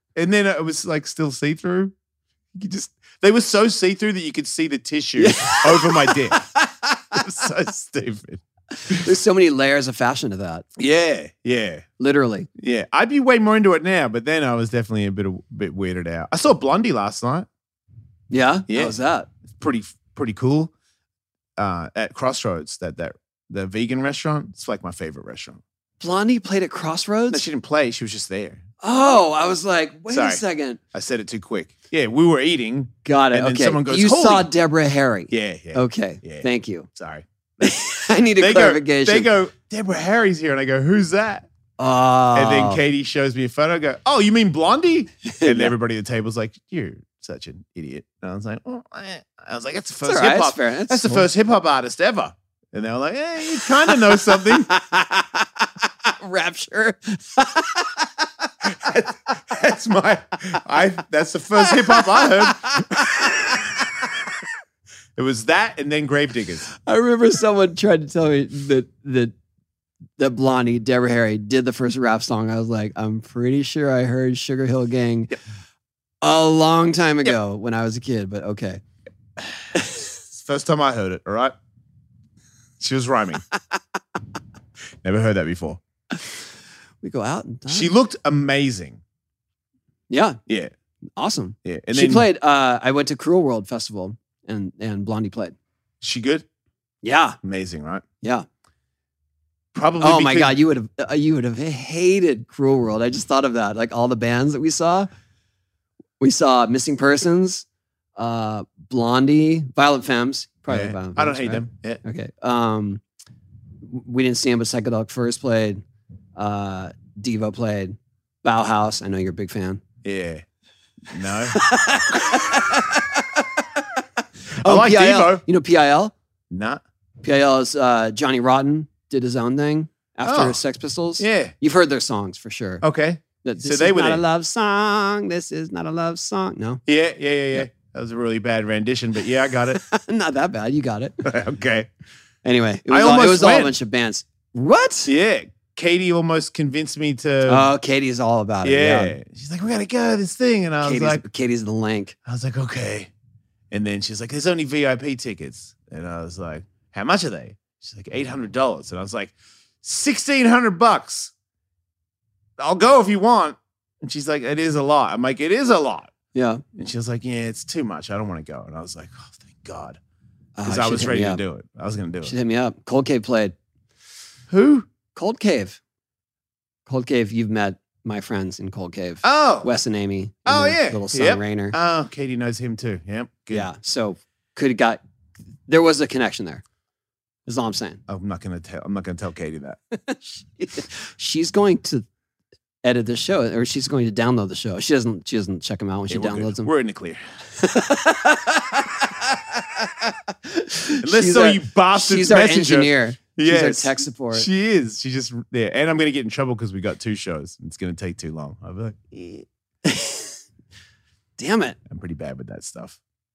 And then it was like still see through. You just, they were so see through that you could see the tissue over my dick. It was so stupid. There's so many layers of fashion to that. Yeah, yeah, Literally. yeah. I'd be way more into it now, but then I was definitely a bit a bit weirded out. I saw Blondie last night. Yeah. Yeah. How's that? It's pretty pretty cool. Uh, at Crossroads, that that the vegan restaurant. It's like my favorite restaurant. Blondie played at No, Crossroads. she didn't play. She was just there. oh, I was like, wait Sorry. a second. I said it too quick. Yeah, we were eating. Got it. And then okay. someone goes, you saw "Holy-" Deborah Harry. Yeah, yeah. Okay. Yeah. Thank you. Sorry. I need a They go. clarification. They go. Deborah Harry's here, and I go, "Who's that?" Oh, And then Katie shows me a photo. I go, oh, you mean Blondie? And everybody at the table's like, you're such an idiot. And I was like, oh, eh. I was like, that's the it's all first right. hip It's hop. fair. That's the first hip hop artist ever. And they were like, eh, you kind of know something. Rapture. that's my, I. That's the first hip hop I heard. It was that, and then Gravediggers. I remember someone tried to tell me that that that Blondie, Deborah Harry, did the first rap song. I was like, I'm pretty sure I heard Sugar Hill Gang a long time ago when I was a kid, but okay. It's the First time I heard it. All right, she was rhyming. Never heard that before. We go out and She looked amazing. Yeah, Yeah, awesome. yeah. And she then, played uh I went to Cruel World Festival and and Blondie played. She good. Yeah. Amazing, right? Yeah. Probably. Oh my because- god, you would have uh, you would have hated Cruel World. I just thought of that. Like all the bands that we saw, we saw Missing Persons, uh, Blondie, Violent Femmes. Probably Yeah. Violent I don't Femmes, hate right? them. Yeah. Okay. Um, w- we didn't see him, but Psychedelic Furs played. Uh, Devo played. Bauhaus. I know you're a big fan. Yeah. No. Oh, like PIL. Devo. You know PIL. nah. PIL is uh, Johnny Rotten did his own thing after Oh. Sex Pistols. Yeah. You've heard their songs for sure. Okay. That Oh, So this they is were not a there. love song. This is not a love song. No, Yeah, yeah, yeah, yeah. That was a really bad rendition, but yeah, I got it. not that bad. You got it. okay. Anyway, it I was, all, it almost was all a went. bunch of bands. What? Yeah. Katie almost convinced me to. Oh, Katie's all about it. yeah. Yeah. She's like, we got to go to this thing. And I was Katie's, like, Katie's the link. I was like, okay. And then she's like, there's only VIP tickets. And I was like, how much are they? She's like, $800. And I was like, 1600 bucks. I'll go if you want. And she's like, it is a lot. I'm like, it is a lot. Yeah. And she was like, yeah, it's too much. I don't want to go. And I was like, oh, thank God. Oh, Because she I was hit ready me to up. do it. I was going to do She it. hit me up. Cold Cave played. Who? Cold Cave. Cold Cave. You've met my friends in Cold Cave. Oh. Wes and Amy. and Oh, their yeah. Little son Yep. Rainer. Oh, Katie knows him too. Yep. Good. yeah. So could have got. There was a connection there. Is all I'm saying. I'm not gonna tell. I'm not gonna tell Katie that. she's going to edit the show or she's going to download the show. She doesn't she doesn't check them out when she Yeah, we're downloads good. them. We're in the clear. Unless she's so, our, you bastards. she's our messenger. engineer. Yes. She's our tech support. She is. She just yeah. And I'm gonna get in trouble because we got two shows. It's gonna take too long. I'll be like, Damn it. I'm pretty bad with that stuff.